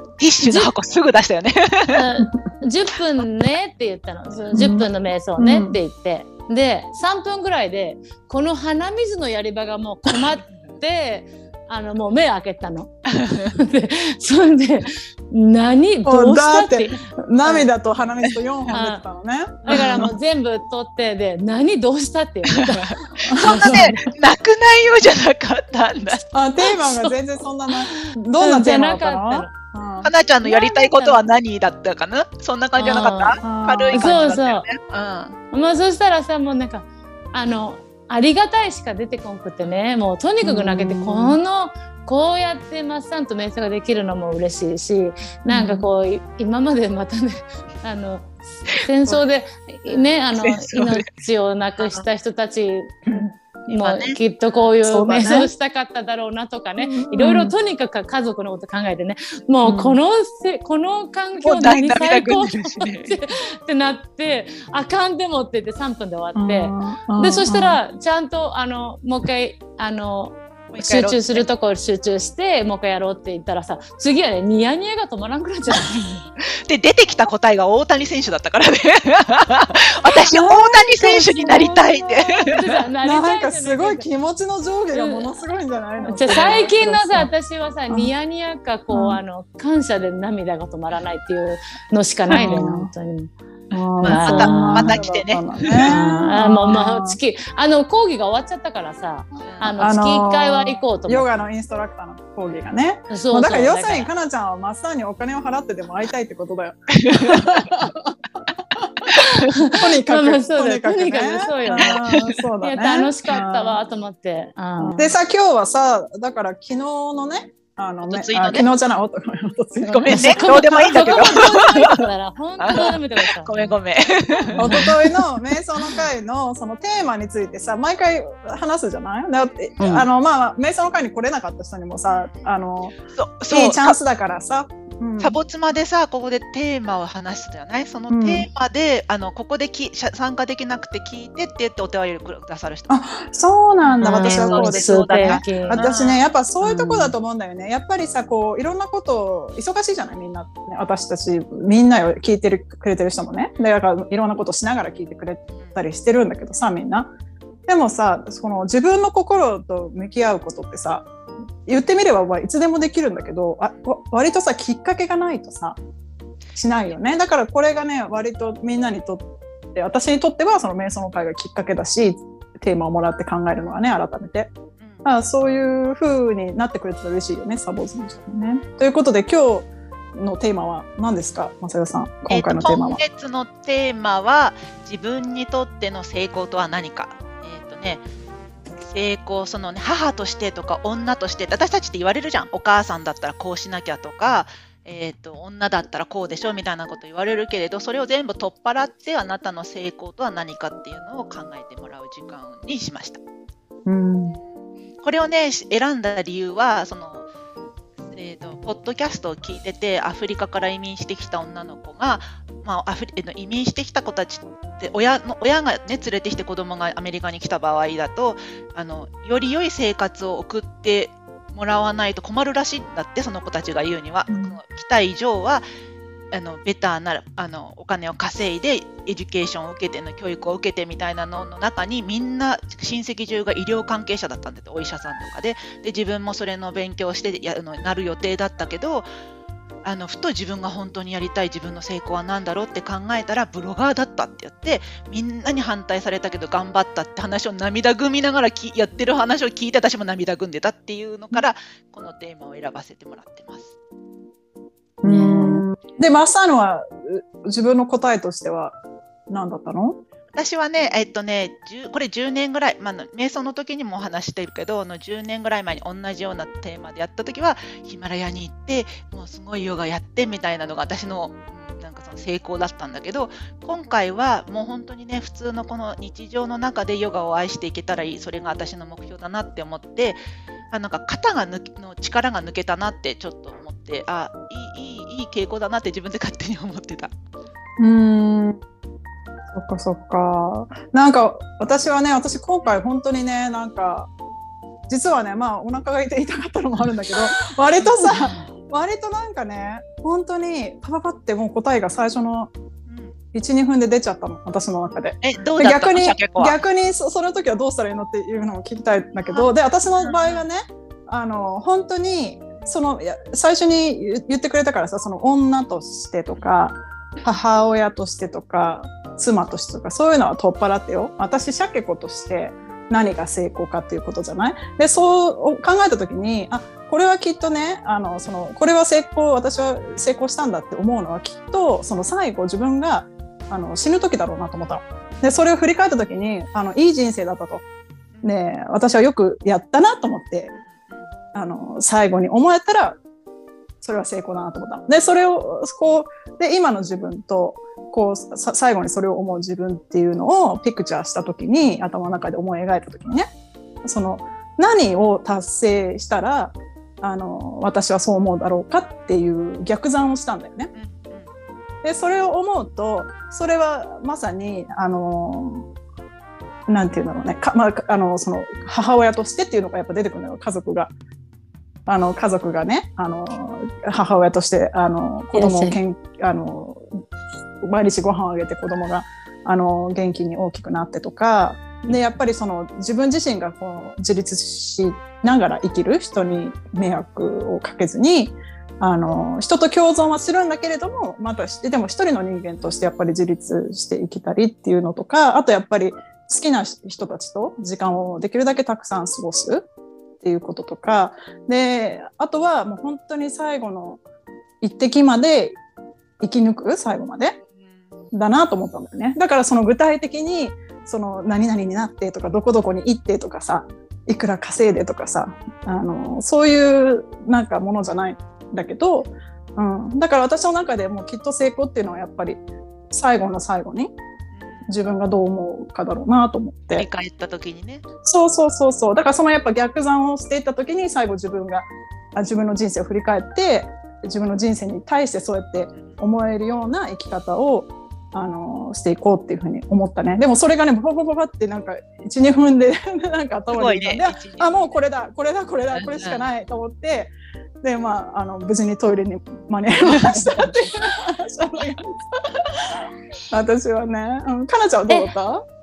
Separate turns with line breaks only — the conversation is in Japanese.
ティッシュの箱すぐ出したよね。
うん。10分ねって言ったの。その10分の瞑想ねって言って、で3分ぐらいでこの鼻水のやり場がもう困ってあのもう目開けたの。でそれで何どうしたって。
涙と鼻水と4本出てたのね。
だからもう全部取ってで何どうしたって言われた
そんなね、泣く内容じゃなかったんだ。
あテーマが全然そんななどんなテーマだったの？
か
うん
花ちゃんのやりたいことは何だったかな？そんな感じじゃなかった？軽い感じだったよね。
まあそしたらさもうなんかあのありがたいしか出てこんくてね。もうとにかく泣けて
うん。
このこうやってマッサンと瞑想ができるのも嬉しいしなんかこうい今までまたねあの戦争でねあの命をなくした人たちもきっとこういう瞑想したかっただろうなとかね。
うん
いろいろとにかく家族のこと考えてね。もうこのせこの環境何
涙
最高ってなってあかんでもって言って3分で終わって。
うん。
でそしたらちゃんとあのもう一回あの集中するところ集中してもう一回やろうって言ったらさ次はねニヤニヤが止まらんくなっちゃっ
で、出てきた答えが大谷選手だったからね。私、大谷選手になりたいって。
た。なりたい
なんかすごい
じ
気持ちの上下がものすごいんじゃないの？
ゃ最近のさ
あ
私はさ
うん
ニヤニヤかこう、
うん
あの感謝で涙が止まらないっていうのしかないのよ、
うん
本当に。
ま
また
また来てね。
あもうまあ月あの講義が終わっちゃったからさあの月1回は行こうと。
ヨガのインストラクターの講義がね。
そう
だから要するに
だか
かなちゃんはマッサーにお金を払ってでも会いたいってことだよ。とにかく、
う
とにかく
そうよ
そうだ
いや
ね。
楽しかったわと思って。うん。
でさ今日はさだから昨日のねあのね。昨日じゃない？おとついの。
ごめんね。どうでもいいんだけど。ごめん。ごめん。
おとといの瞑想の会のそのテーマについてさ毎回話すじゃないだって、
うん。
あのまあ瞑想の会に来れなかった人にもさあの
そうそう
いいチャンスだからさ、うん。
サボ妻でさここでテーマを話すじゃない？そのテーマで、あのここでき参加できなくて聞いてって言ってお手割りくださる人。
あそうなんだ、
うん。
私はこうです。
そうだ
私ねやっぱそういうとこだと思うんだよね、やっぱりさこういろんなこと忙しいじゃない？みんな、ね、私たちみんなを聞いてるくれてる人もね。でだからいろんなことしながら聞いてくれたりしてるんだけどさみんな。でもさその自分の心と向き合うことってさ言ってみればまあいつでもできるんだけどあわ割とさきっかけがないとさしないよねだからこれがね割とみんなにとって私にとってはその瞑想の会がきっかけだしテーマをもらって考えるのはね改めて。
うん
まあ、そういう風になってくれたら嬉しいよね、サボーズの人もね。ということで、今日のテーマは何ですか、マサヨさん。今回のテーマは。
えーと今月のテーマは自分にとっての成功とは何か。えっ、とね成功そのね母としてとか女として私たちって言われるじゃんお母さんだったらこうしなきゃとか、えー、と女だったらこうでしょみたいなこと言われるけれどそれを全部取っ払ってあなたの成功とは何かっていうのを考えてもらう時間にしました。
うん。
これをねし選んだ理由はその、えー、とポッドキャストを聞いててアフリカから移民してきた女の子が、まあ、アフリえ移民してきた子たちって親の親が、ね、連れてきて子供がアメリカに来た場合だとあのより良い生活を送ってもらわないと困るらしいんだってその子たちが言うには、
うん。
来た以上はあのベターなあのお金を稼いでエデュケーションを受けての教育を受けてみたいなのの中にみんな親戚中が医療関係者だったんだってお医者さんとかでで自分もそれの勉強してやのなる予定だったけどあのふと自分が本当にやりたい自分の成功は何だろうって考えたらブロガーだったって言ってみんなに反対されたけど頑張ったって話を涙ぐみながらきやってる話を聞いて私も涙ぐんでたっていうのからこのテーマを選ばせてもらってます。
うんで、マッサーノは自分の答えとしては何だったの？
私はね、えっとね、これ10年ぐらい、まあ、瞑想の時にもお話ししてるけど、あの10年ぐらい前に同じようなテーマでやった時は、ヒマラヤに行って、もうすごいヨガやってみたいなのが私の、なんかその成功だったんだけど、今回はもう本当にね、普通のこの日常の中でヨガを愛していけたらいい、それが私の目標だなって思って、あなんか肩が抜けの力が抜けたなってちょっと思って、あいいいいいい傾向だなって 自分で勝手に思ってた。
うん。そっかそっか。なんか私はね、私今回本当にね、なんか、実はね、まあお腹が痛い痛かったのもあるんだけど、割とさ、割となんかね、本当にパパパってもう答えが最初の
うん
1、2分で出ちゃったの、私の中で。
え、どう
逆に逆にそその時はどうしたらいいのっていうのを聞きたいんだけどで私の場合はねあの本当にその最初に言言ってくれたからさその女としてとか母親としてとか妻としてとかそういうのは取っ払ってよ。私シャケ子として何が成功かっていうことじゃない？でそう考えた時にあこれはきっとねあのそのこれは成功私は成功したんだって思うのはきっとその最後自分があの死ぬ時だろうなと思った。でそれを振り返った時にあのいい人生だったと。で私はよくやったなと思ってあの最後に思えたらそれは成功だなと思った。でそれをこで今の自分とこう最後にそれを思う自分っていうのをピクチャーした時に頭の中で思い描いた時にねその何を達成したらあの私はそう思うだろうかっていう逆算をしたんだよね。でそれを思うとそれはまさにあのなんていうんだろうねか、まあ、あのその母親としてっていうのがやっぱ出てくるのよ家族が。あの家族がねあの母親としてあの子供をけんあの毎日ご飯をあげて子供があの元気に大きくなってとかでやっぱりその自分自身がこう自立しながら生きる人に迷惑をかけずにあの人と共存はするんだけれどもまたでも一人の人間としてやっぱり自立していけたりっていうのとかあとやっぱり好きな人たちと時間をできるだけたくさん過ごすっていうこととかであとはもう本当に最後の一滴まで生き抜く最後までだなと思ったんだよね。だからその具体的にその何々になってとかどこどこに行ってとかさいくら稼いでとかさあのそういうなんかものじゃないだけど、うん、だから私の中でもきっと成功っていうのはやっぱり最後の最後に自分がどう思うかだろうなと思っ
振り
て
返った時にね。
そうそうそうそう。だからそのやっぱ逆算をしていった時に最後自分があ自分の人生を振り返って自分の人生に対してそうやって思えるような生き方をあのしていこうっていうふうに思ったね。でもそれがねパパパパってなんか12分で なんか
す
頭に浮かんで。あもうこれだこれだこれだこれしかないと思ってでまああの無事にトイレに間に合いましたっていう話 私はね、うん、かなちゃんはどうだった？